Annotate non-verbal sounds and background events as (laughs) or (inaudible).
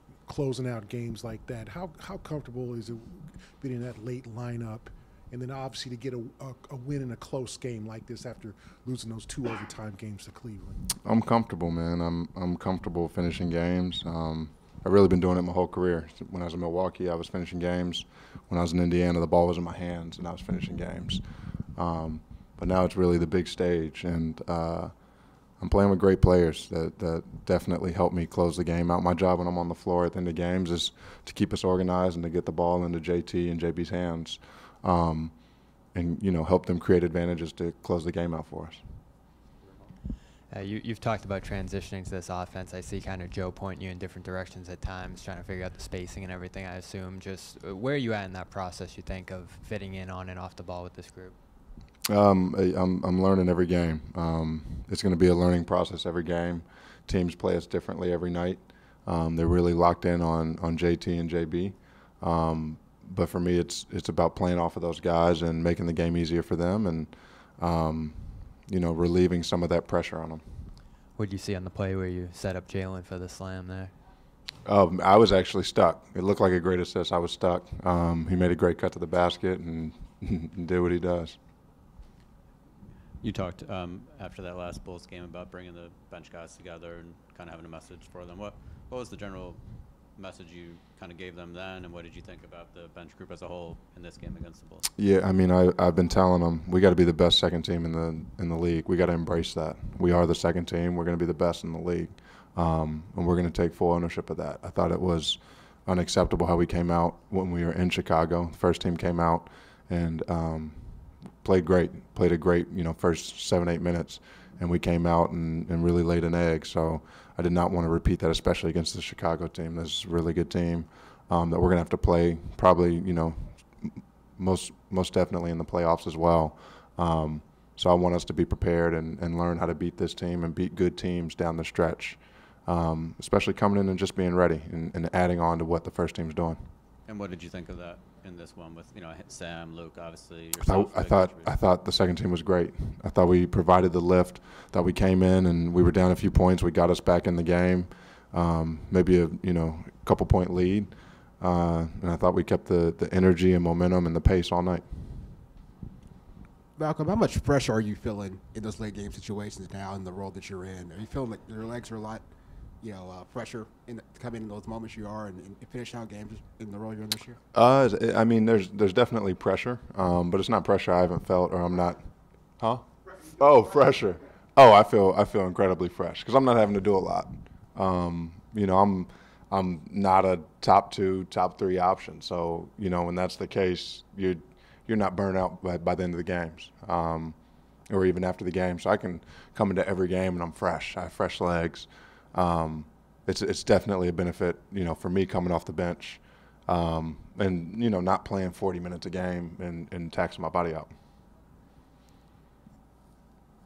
closing out games like that. How how comfortable is it being in that late lineup, and then obviously to get a, a, a win in a close game like this after losing those two overtime games to Cleveland? I'm comfortable, man. I'm I'm comfortable finishing games. Um, I've really been doing it my whole career. When I was in Milwaukee, I was finishing games. When I was in Indiana, the ball was in my hands and I was finishing games. Um, but now it's really the big stage, and uh, I'm playing with great players that, that definitely help me close the game out. My job when I'm on the floor at the end of games is to keep us organized and to get the ball into JT and JB's hands, um, and you know help them create advantages to close the game out for us. Uh, you, you've talked about transitioning to this offense. I see kind of Joe pointing you in different directions at times, trying to figure out the spacing and everything. I assume. Just uh, where are you at in that process? You think of fitting in on and off the ball with this group? Um, I'm, I'm learning every game. Um, it's going to be a learning process every game. Teams play us differently every night. Um, they're really locked in on, on JT and JB. Um, but for me, it's it's about playing off of those guys and making the game easier for them, and um, you know, relieving some of that pressure on them. What did you see on the play where you set up Jaylen for the slam there? Um, I was actually stuck. It looked like a great assist. I was stuck. Um, he made a great cut to the basket and (laughs) did what he does. You talked um, after that last Bulls game about bringing the bench guys together and kind of having a message for them. What what was the general message you kind of gave them then, and what did you think about the bench group as a whole in this game against the Bulls? Yeah, I mean, I, I've been telling them we got to be the best second team in the in the league. We got to embrace that. We are the second team. We're going to be the best in the league, um, and we're going to take full ownership of that. I thought it was unacceptable how we came out when we were in Chicago. The first team came out and um, played great, played a great, you know, first seven eight minutes, and we came out and, and really laid an egg. So I did not want to repeat that, especially against the Chicago team. This is a really good team um, that we're going to have to play probably, you know, most most definitely in the playoffs as well. Um, so I want us to be prepared and, and learn how to beat this team and beat good teams down the stretch, um, especially coming in and just being ready and, and adding on to what the first team's doing. And what did you think of that in this one with you know Sam, Luke, obviously I, yourself? I big thought I thought the second team was great. I thought we provided the lift. Thought we came in and we were down a few points. We got us back in the game, um, maybe a you know couple point lead, uh, and I thought we kept the the energy and momentum and the pace all night. Malcolm, how much pressure are you feeling in those late game situations now in the role that you're in? Are you feeling like your legs are a lot, you know, uh, pressure in to in those moments you are and, and finish out games in the role you're in this year? Uh, I mean, there's there's definitely pressure, um, but it's not pressure I haven't felt or I'm not. Huh? Oh, pressure. Oh, I feel I feel incredibly fresh because I'm not having to do a lot. Um, you know, I'm I'm not a top two, top three option. So you know, when that's the case, you're you're not burnt out by, by the end of the games, um, or even after the game. So I can come into every game and I'm fresh. I have fresh legs. Um, it's it's definitely a benefit, you know, for me coming off the bench um, and you know not playing 40 minutes a game and, and taxing my body out.